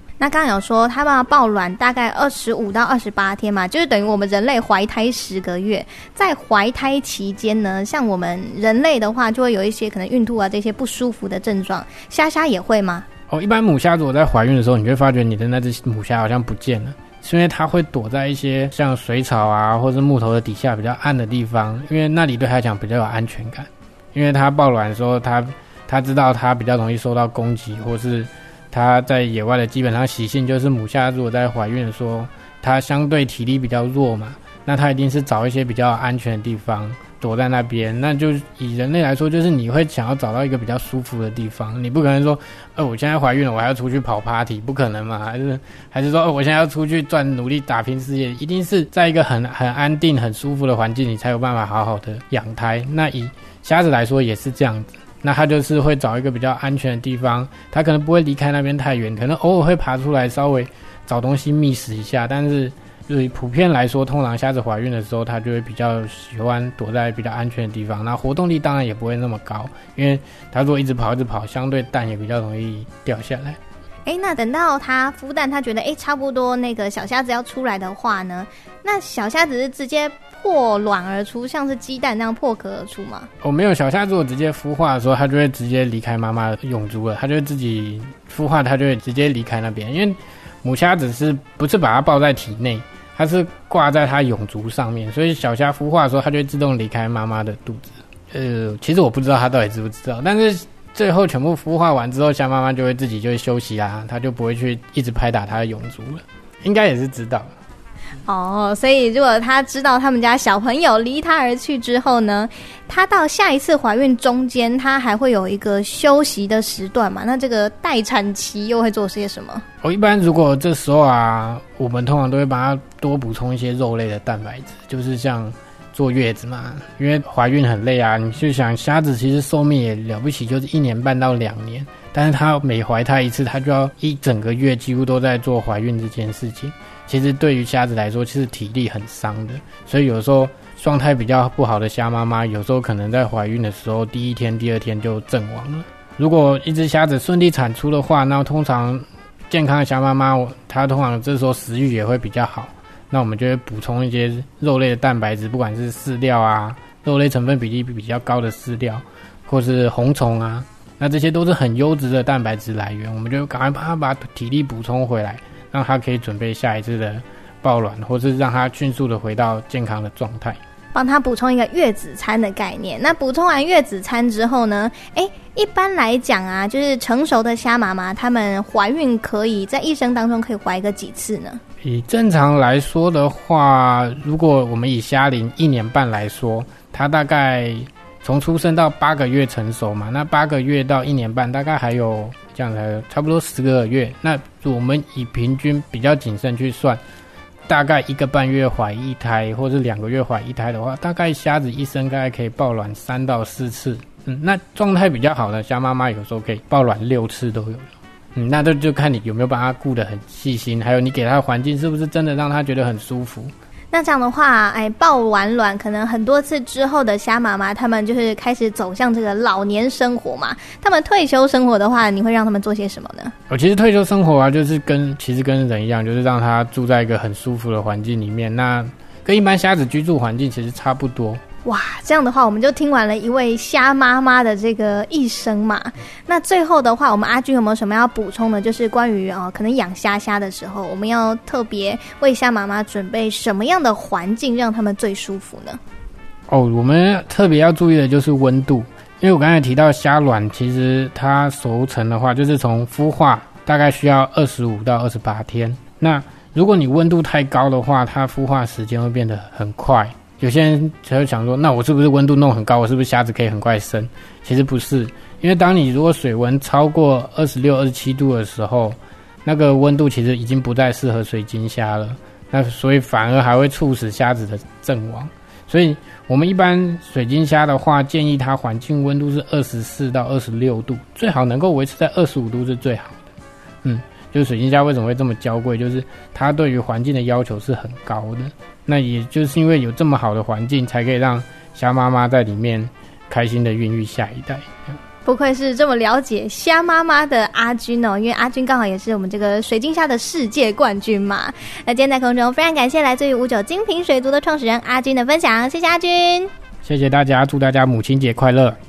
那刚刚有说他们抱卵大概二十五到二十八天嘛，就是等于我们人类怀胎十个月。在怀胎期间呢，像我们人类的话，就会有一些可能孕吐啊这些不舒服的症状。虾虾也会吗？哦，一般母虾如果在怀孕的时候，你会发觉你的那只母虾好像不见了，是因为它会躲在一些像水草啊或者木头的底下比较暗的地方，因为那里对它来讲比较有安全感。因为它抱卵的时候，它他知道他比较容易受到攻击，或是他在野外的基本上习性就是母虾如果在怀孕的时候，它相对体力比较弱嘛，那它一定是找一些比较安全的地方躲在那边。那就以人类来说，就是你会想要找到一个比较舒服的地方，你不可能说，呃，我现在怀孕了，我还要出去跑 party，不可能嘛？还是还是说，呃，我现在要出去赚努力打拼事业，一定是在一个很很安定、很舒服的环境，你才有办法好好的养胎。那以虾子来说也是这样子。那它就是会找一个比较安全的地方，它可能不会离开那边太远，可能偶尔会爬出来稍微找东西觅食一下。但是，就是普遍来说，通常虾子怀孕的时候，它就会比较喜欢躲在比较安全的地方。那活动力当然也不会那么高，因为它如果一直跑一直跑，相对蛋也比较容易掉下来。诶，那等到它孵蛋，它觉得诶差不多那个小虾子要出来的话呢，那小虾子是直接。破卵而出，像是鸡蛋那样破壳而出吗？哦，没有，小虾如果直接孵化的时候，它就会直接离开妈妈的泳足了，它就会自己孵化，它就会直接离开那边。因为母虾只是不是把它抱在体内，它是挂在它泳足上面，所以小虾孵化的时候，它就会自动离开妈妈的肚子。呃，其实我不知道它到底知不知道，但是最后全部孵化完之后，虾妈妈就会自己就会休息啦，它就不会去一直拍打它的泳足了，应该也是知道。哦，所以如果他知道他们家小朋友离他而去之后呢，他到下一次怀孕中间，他还会有一个休息的时段嘛？那这个待产期又会做些什么？我一般如果这时候啊，我们通常都会帮他多补充一些肉类的蛋白质，就是像坐月子嘛，因为怀孕很累啊。你就想虾子其实寿命也了不起，就是一年半到两年，但是他每怀胎一次，他就要一整个月几乎都在做怀孕这件事情。其实对于虾子来说，其实体力很伤的，所以有时候状态比较不好的虾妈妈，有时候可能在怀孕的时候，第一天、第二天就阵亡了。如果一只虾子顺利产出的话，那通常健康的虾妈妈，她通常这时候食欲也会比较好。那我们就会补充一些肉类的蛋白质，不管是饲料啊，肉类成分比例比较高的饲料，或是红虫啊，那这些都是很优质的蛋白质来源，我们就赶快帮它把体力补充回来。让他可以准备下一次的抱卵，或是让他迅速的回到健康的状态。帮他补充一个月子餐的概念。那补充完月子餐之后呢？诶，一般来讲啊，就是成熟的虾妈妈，她们怀孕可以在一生当中可以怀个几次呢？以正常来说的话，如果我们以虾龄一年半来说，它大概从出生到八个月成熟嘛，那八个月到一年半，大概还有。这样才差不多十个月。那我们以平均比较谨慎去算，大概一个半月怀一胎，或是两个月怀一胎的话，大概虾子一生大概可以抱卵三到四次。嗯，那状态比较好的虾妈妈有时候可以抱卵六次都有。嗯，那这就看你有没有把它顾得很细心，还有你给它的环境是不是真的让它觉得很舒服。那这样的话，哎，抱完卵可能很多次之后的虾妈妈，他们就是开始走向这个老年生活嘛。他们退休生活的话，你会让他们做些什么呢？我其实退休生活啊，就是跟其实跟人一样，就是让他住在一个很舒服的环境里面。那跟一般虾子居住环境其实差不多。哇，这样的话，我们就听完了一位虾妈妈的这个一生嘛。那最后的话，我们阿军有没有什么要补充的？就是关于哦，可能养虾虾的时候，我们要特别为虾妈妈准备什么样的环境，让他们最舒服呢？哦，我们特别要注意的就是温度，因为我刚才提到虾卵，其实它熟成的话，就是从孵化大概需要二十五到二十八天。那如果你温度太高的话，它孵化时间会变得很快。有些人才会想说，那我是不是温度弄很高？我是不是虾子可以很快生？其实不是，因为当你如果水温超过二十六、二十七度的时候，那个温度其实已经不再适合水晶虾了。那所以反而还会促使虾子的阵亡。所以我们一般水晶虾的话，建议它环境温度是二十四到二十六度，最好能够维持在二十五度是最好的。嗯。就是水晶虾为什么会这么娇贵？就是它对于环境的要求是很高的。那也就是因为有这么好的环境，才可以让虾妈妈在里面开心的孕育下一代。不愧是这么了解虾妈妈的阿军哦，因为阿军刚好也是我们这个水晶虾的世界冠军嘛。那今天在空中非常感谢来自于五九精品水族的创始人阿军的分享，谢谢阿军，谢谢大家，祝大家母亲节快乐。